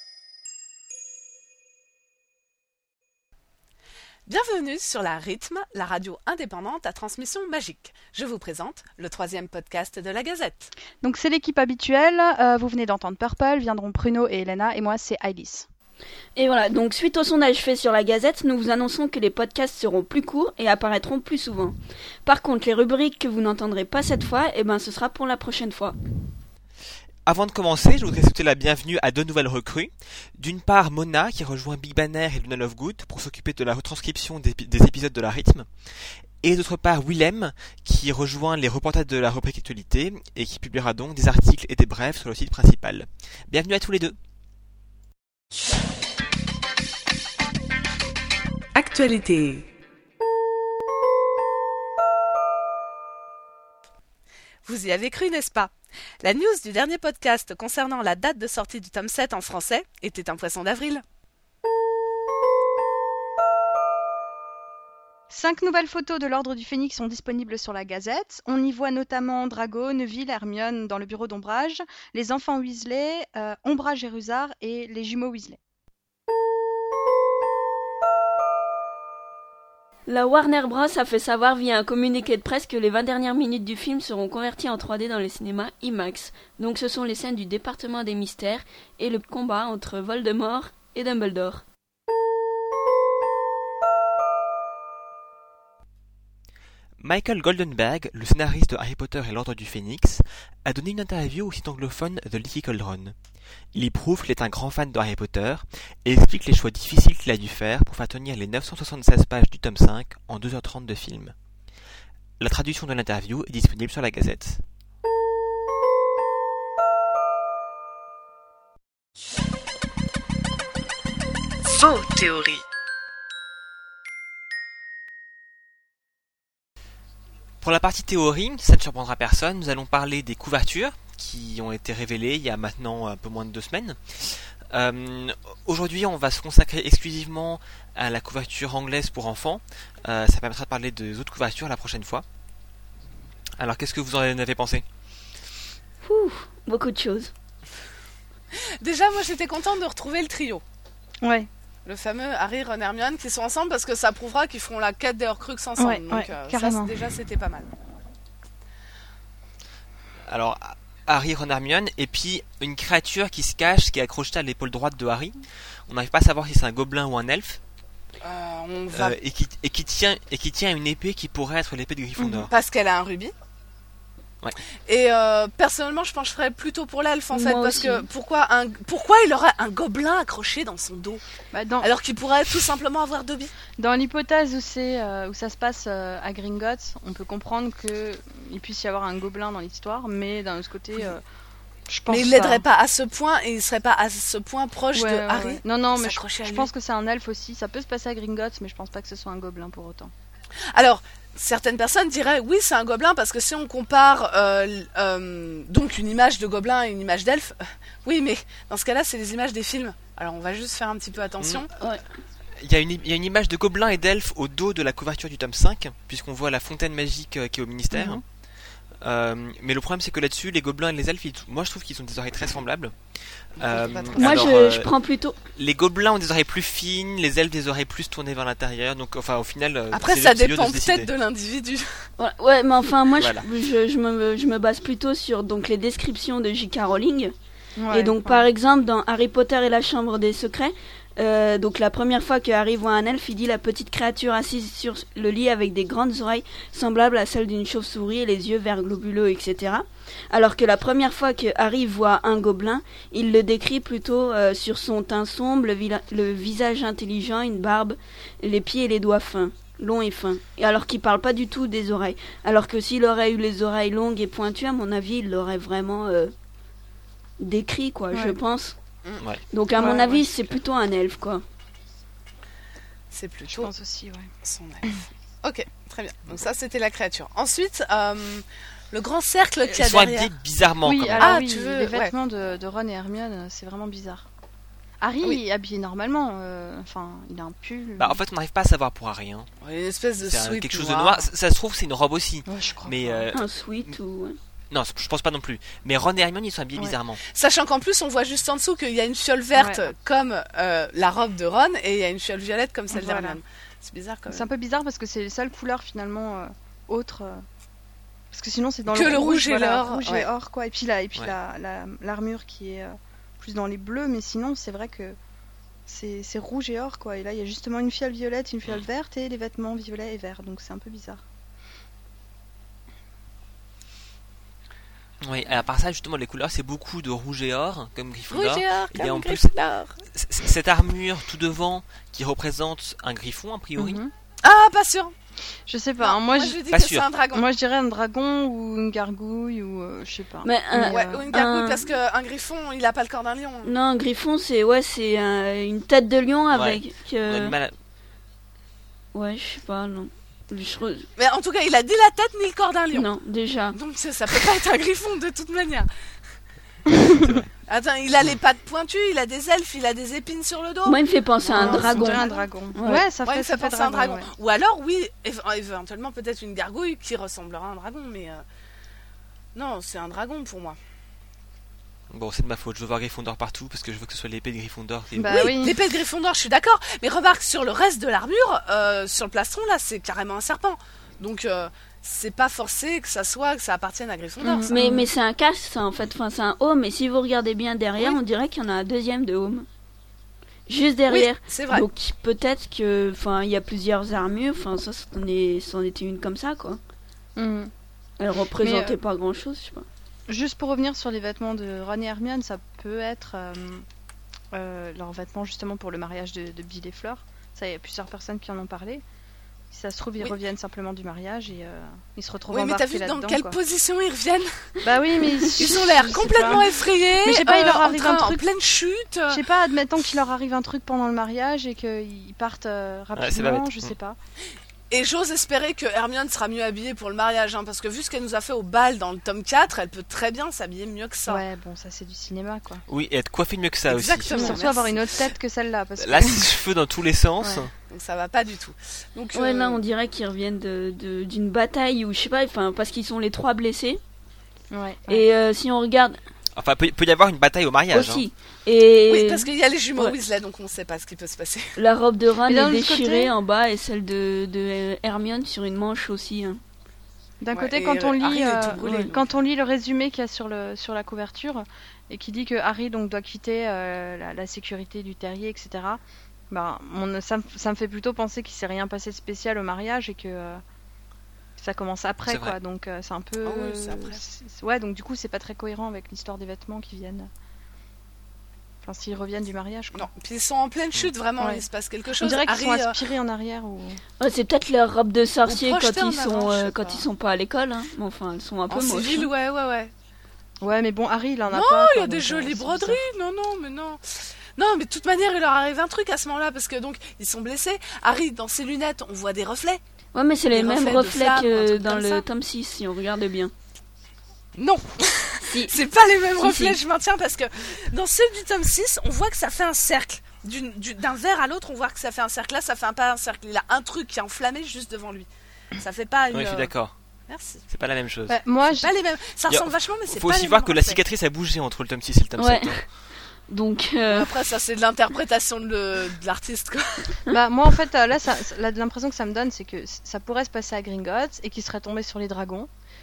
Bienvenue sur la Rythme, la radio indépendante à transmission magique. Je vous présente le troisième podcast de la Gazette. Donc c'est l'équipe habituelle, euh, vous venez d'entendre Purple, viendront Pruno et Elena, et moi c'est Alice. Et voilà, donc suite au sondage fait sur la Gazette, nous vous annonçons que les podcasts seront plus courts et apparaîtront plus souvent. Par contre, les rubriques que vous n'entendrez pas cette fois, eh ben ce sera pour la prochaine fois. Avant de commencer, je voudrais souhaiter la bienvenue à deux nouvelles recrues. D'une part, Mona, qui rejoint Big Banner et Luna Lovegood pour s'occuper de la retranscription des, des épisodes de la rythme. Et d'autre part, Willem, qui rejoint les reportages de la rubrique actualité et qui publiera donc des articles et des brèves sur le site principal. Bienvenue à tous les deux. Actualité. Vous y avez cru, n'est-ce pas La news du dernier podcast concernant la date de sortie du tome 7 en français était un poisson d'avril. Cinq nouvelles photos de l'Ordre du Phénix sont disponibles sur la Gazette. On y voit notamment Drago, Neville, Hermione dans le bureau d'Ombrage, les enfants Weasley, euh, Ombrage et Rusard et les jumeaux Weasley. La Warner Bros. a fait savoir via un communiqué de presse que les 20 dernières minutes du film seront converties en 3D dans les cinémas IMAX. Donc ce sont les scènes du département des mystères et le combat entre Voldemort et Dumbledore. Michael Goldenberg, le scénariste de Harry Potter et l'Ordre du Phénix, a donné une interview au site anglophone The Leaky Cauldron. Il y prouve qu'il est un grand fan de Harry Potter et explique les choix difficiles qu'il a dû faire pour faire tenir les 976 pages du tome 5 en 2h30 de film. La traduction de l'interview est disponible sur la Gazette. Vos théories. Pour la partie théorie, ça ne surprendra personne, nous allons parler des couvertures qui ont été révélées il y a maintenant un peu moins de deux semaines. Euh, Aujourd'hui, on va se consacrer exclusivement à la couverture anglaise pour enfants. Euh, ça permettra de parler des autres couvertures la prochaine fois. Alors, qu'est-ce que vous en avez pensé Ouh, beaucoup de choses. Déjà, moi j'étais contente de retrouver le trio. Ouais, Le fameux Harry, Ron, Hermione qui sont ensemble parce que ça prouvera qu'ils feront la quête des Horcruxes ensemble. Ouais, Donc ouais, euh, ça, carrément. c'est- déjà c'était pas mal. Alors, Harry, Ron, Hermione, et puis une créature qui se cache, qui est accrochée à l'épaule droite de Harry. On n'arrive pas à savoir si c'est un gobelin ou un elfe, Euh, on va... euh, et, qui, et qui tient, et qui tient une épée qui pourrait être l'épée de Gryffondor. Parce qu'elle a un rubis. Ouais. Et euh, personnellement, je pencherais plutôt pour l'elfe en fait. Moi Parce aussi. que pourquoi, un... pourquoi il aurait un gobelin accroché dans son dos Bah, dans Alors qu'il pourrait tout simplement avoir deux billes. dans l'hypothèse où, c'est, euh, où ça se passe euh, à Gringotts, on peut comprendre qu'il puisse y avoir un gobelin dans l'histoire, mais d'un autre côté, euh, je pense Mais il pas. l'aiderait pas à ce point et il serait pas à ce point proche Ouais, de ouais, Harry. ouais. Non, non, mais je, s'accrocher à je lui. pense que c'est un elfe aussi. Ça peut se passer à Gringotts, mais je pense pas que ce soit un gobelin pour autant. Alors, certaines personnes diraient oui, c'est un gobelin parce que si on compare euh, l- euh, donc une image de gobelin et une image d'elfe, euh, oui, mais dans ce cas-là, c'est les images des films. Alors, on va juste faire un petit peu attention. Il y, a une, il y a une image de gobelins et d'elfes au dos de la couverture du tome 5, puisqu'on voit la fontaine magique euh, qui est au ministère. Mhm. Euh, mais le problème, c'est que là-dessus, les gobelins et les elfes, ils- moi je trouve qu'ils ont des oreilles très semblables. Euh, Pas trop. Moi alors, je, euh, je prends plutôt. Les gobelins ont des oreilles plus fines, les elfes des oreilles plus tournées vers l'intérieur. Donc, enfin, au final, euh, Après, c'est- ça c'est dur dépend se peut-être décider. de l'individu. Voilà. Ouais, mais enfin moi je- Voilà. je, je me, je me base plutôt sur donc les descriptions de J.K. Rowling. Ouais, et donc, ouais. par exemple, dans Harry Potter et la Chambre des Secrets, euh, donc la première fois que Harry voit un elfe, il dit la petite créature assise sur le lit avec des grandes oreilles semblables à celles d'une chauve-souris et les yeux verts globuleux, etc. Alors que la première fois que Harry voit un gobelin, il le décrit plutôt euh, sur son teint sombre, le, vila- le visage intelligent, une barbe, les pieds et les doigts fins, longs et fins. Et alors qu'il parle pas du tout des oreilles. Alors que s'il aurait eu les oreilles longues et pointues, à mon avis, il l'aurait vraiment euh, décrit, quoi, Ouais. je pense. Ouais. Donc à Ouais, mon ouais, avis, ouais, c'est plutôt un elfe, quoi. C'est je plutôt pense aussi, ouais. son elfe. Ok, très bien. Donc ça, c'était la créature. Ensuite, euh, le grand cercle qu'il y Ils a sont derrière. habillés bizarrement oui, quand même. alors Ah, oui, tu veux- les vêtements de, de Ron et Hermione, euh, c'est vraiment bizarre. Harry Oui. est habillé normalement. euh, Enfin, il a un pull. Bah, en fait, on n'arrive pas à savoir pour Harry. Hein. Ouais, Une espèce de C'est un- sweat quelque chose de noir. noir. Ça, ça se trouve, c'est une robe aussi. Ouais, je crois Mais pas. euh, Un sweat ou. non, je pense pas non plus. Mais Ron et Hermione, ils sont habillés Ouais. bizarrement. Sachant qu'en plus, on voit juste en dessous qu'il y a une fiole verte Ouais. comme euh, la robe de Ron et il y a une fiole violette comme celle Voilà. d'Hermione. C'est bizarre quand C'est même. un peu bizarre parce que c'est les seules couleurs finalement euh, autres. euh, Parce que sinon c'est dans Que le, le rouge et voilà, l'or, rouge et ouais. or, quoi. Et puis la, et puis Ouais. la, la- l'armure qui est euh, plus dans les bleus, mais sinon c'est vrai que c'est, c'est rouge et or, quoi. Et là il y a justement une fiole violette, une Mm. fiole verte et les vêtements violets et verts, donc c'est un peu bizarre. Oui, à part ça, justement, les couleurs, c'est beaucoup de rouge et or, comme Gryffondor. Rouge et or, Il y a comme en plus- Gryffondor. C- c- Cette armure tout devant qui représente un griffon, a priori. Mhm. Ah, pas sûr. Je sais pas. hein, moi, Moi, je... je dis pas que sûr. c'est un dragon. moi je dirais un dragon ou une gargouille ou euh, je sais pas. Mais un- Mais, Ouais, euh, ou une gargouille, un- parce qu'un griffon, il a pas le corps d'un lion. Non, un griffon, c'est ouais, c'est euh, une tête de lion avec. On a du euh, mal à- Ouais, je sais pas, non. Je re- Mais en tout cas, il a ni la tête ni le corps d'un lion. Non, déjà. Donc ça, ça peut pas être un griffon de toute manière. vrai. Attends, il a les pattes pointues, il a des elfes, il a des épines sur le dos. Moi, il me fait penser à un non, ça me dragon. dirait Oh, Un dragon. Ouais. Ouais, ça Ouais, fait, ça ça fait pense à un dragon. ouais. Ou alors, oui, éve- euh, éventuellement peut-être une gargouille qui ressemblera à un dragon, mais euh, non, c'est un dragon pour moi. Bon, c'est de ma faute. Je veux voir Gryffondor partout parce que je veux que ce soit l'épée de Gryffondor. qui est- Bah oui, oui. l'épée de Gryffondor, je suis d'accord, mais remarque sur le reste de l'armure, euh, sur le plastron là, c'est carrément un serpent. Donc euh, c'est pas forcé que ça soit que ça appartienne à Gryffondor. Mhm. ça. Mais, mais c'est un casque, ça, en fait. Enfin, c'est un home. Et si vous regardez bien derrière, on dirait qu'il y en a un deuxième de home. Juste Oui, derrière. c'est vrai. Donc peut-être que, enfin, il y a plusieurs armures. Enfin, ça, c'en est- c'en était une comme ça, quoi. Mm. euh, Mhm. Elle représentait Mais, pas grand-chose, je sais pas. Juste pour revenir sur les vêtements de Ron et Hermione, ça peut être euh, euh, leurs vêtements justement pour le mariage de, de Bill et Fleur. Ça, il y a plusieurs personnes qui en ont parlé. Si ça se trouve, ils Oui. reviennent simplement du mariage et euh, ils se retrouvent Oui, mais t'as embarqués vu dans là-dedans. quelle quoi. position ils reviennent Bah oui, mais Ils ont l'air je sais complètement pas. effrayés. euh, Mais je sais pas, il leur en arrive un train- truc. En pleine chute. Je sais pas, admettons qu'il leur arrive un truc pendant le mariage et qu'ils partent euh, Ouais, c'est pas rapidement, bête. Mm. je sais pas. Et j'ose espérer que Hermione sera mieux habillée pour le mariage, hein, parce que vu ce qu'elle nous a fait au bal dans le tome 4, elle peut très bien s'habiller mieux que ça. Ouais, bon, ça c'est du cinéma quoi. Oui, et être coiffé mieux que ça Exactement. aussi. Surtout merci. avoir une autre tête que celle-là. Parce que... Là, ses cheveux dans tous les sens. Ouais. Donc ça va pas du tout. Donc, Ouais, euh, là, on dirait qu'ils reviennent de- de- d'une bataille ou je sais pas. Enfin, parce qu'ils sont les trois blessés. Ouais, ouais. Et euh, si on regarde Enfin, peut, peut y avoir une bataille au mariage. aussi. Et Oui, parce qu'il y a les jumeaux Ouais. Weasley, donc on sait pas ce qui peut se passer. la robe de Ron Et d'un est autre déchirée côté- en bas et celle de, de Hermione sur une manche aussi. hein. D'un Ouais, côté, et, quand on euh, lit, Harry, il est tout euh, brûlé, ouais, donc. quand on lit le résumé qu'il y a sur le sur la couverture et qui dit que Harry donc doit quitter euh, la, la sécurité du terrier, etc. Bah, on- ça, me- ça me fait plutôt penser qu'il s'est rien passé de spécial au mariage et que euh, ça commence après C'est vrai. quoi. Donc euh, c'est un peu. Ah oui, c'est après. c'est- Ouais, donc du coup c'est pas très cohérent avec l'histoire des vêtements qui viennent. Enfin, s'ils reviennent du mariage. Quoi. Non, puis ils sont en pleine chute, vraiment, Ouais. il se passe quelque On chose. dirait qu'ils Harry, sont euh, aspirés en arrière ou. Ouais, Ah, c'est peut-être leur robe de sorcier Ou quand projetée ils en avant, sont je euh, sais quand pas. Oh, ils sont pas à l'école. hein. Mais enfin, elles sont un en peu moches. civil, hein. ouais, ouais, ouais. Ouais, mais bon, Harry il en a Non, pas. Il y quoi, a des donc, euh, jolies c'est bizarre. broderies, non, non, mais non. Non, mais de toute manière, il leur arrive un truc à ce moment-là, parce que donc, ils sont blessés. Harry, dans ses lunettes, on voit des reflets. Ouais, mais c'est les Des mêmes reflets de reflets flammes, un que truc dans comme le ça. tome 6 si on regarde bien. Non, Si. c'est pas les mêmes Si, reflets, si. je maintiens, parce que dans ceux du tome 6, on voit que ça fait un cercle. D'une- du- D'un verre à l'autre, on voit que ça fait un cercle. Là, ça fait un pas un cercle. Il a un truc qui est enflammé juste devant lui. Ça fait pas une. Oui, hein. je suis euh, d'accord. Merci. C'est pas la même chose. Bah, moi, je- Pas les mêmes. Ça Il y a- ressemble vachement, mais c'est Faut pas aussi les voir mêmes que la reflets. cicatrice a bougé entre le tome 6 et le tome Ouais. 7. hein. Donc euh, Après, ça, c'est de l'interprétation de, le- de l'artiste, quoi. Bah, moi en fait euh, là, ça- ça- là, l'impression que ça me donne c'est que c- ça pourrait se passer à Gringotts et qu'il serait tombé sur les dragons.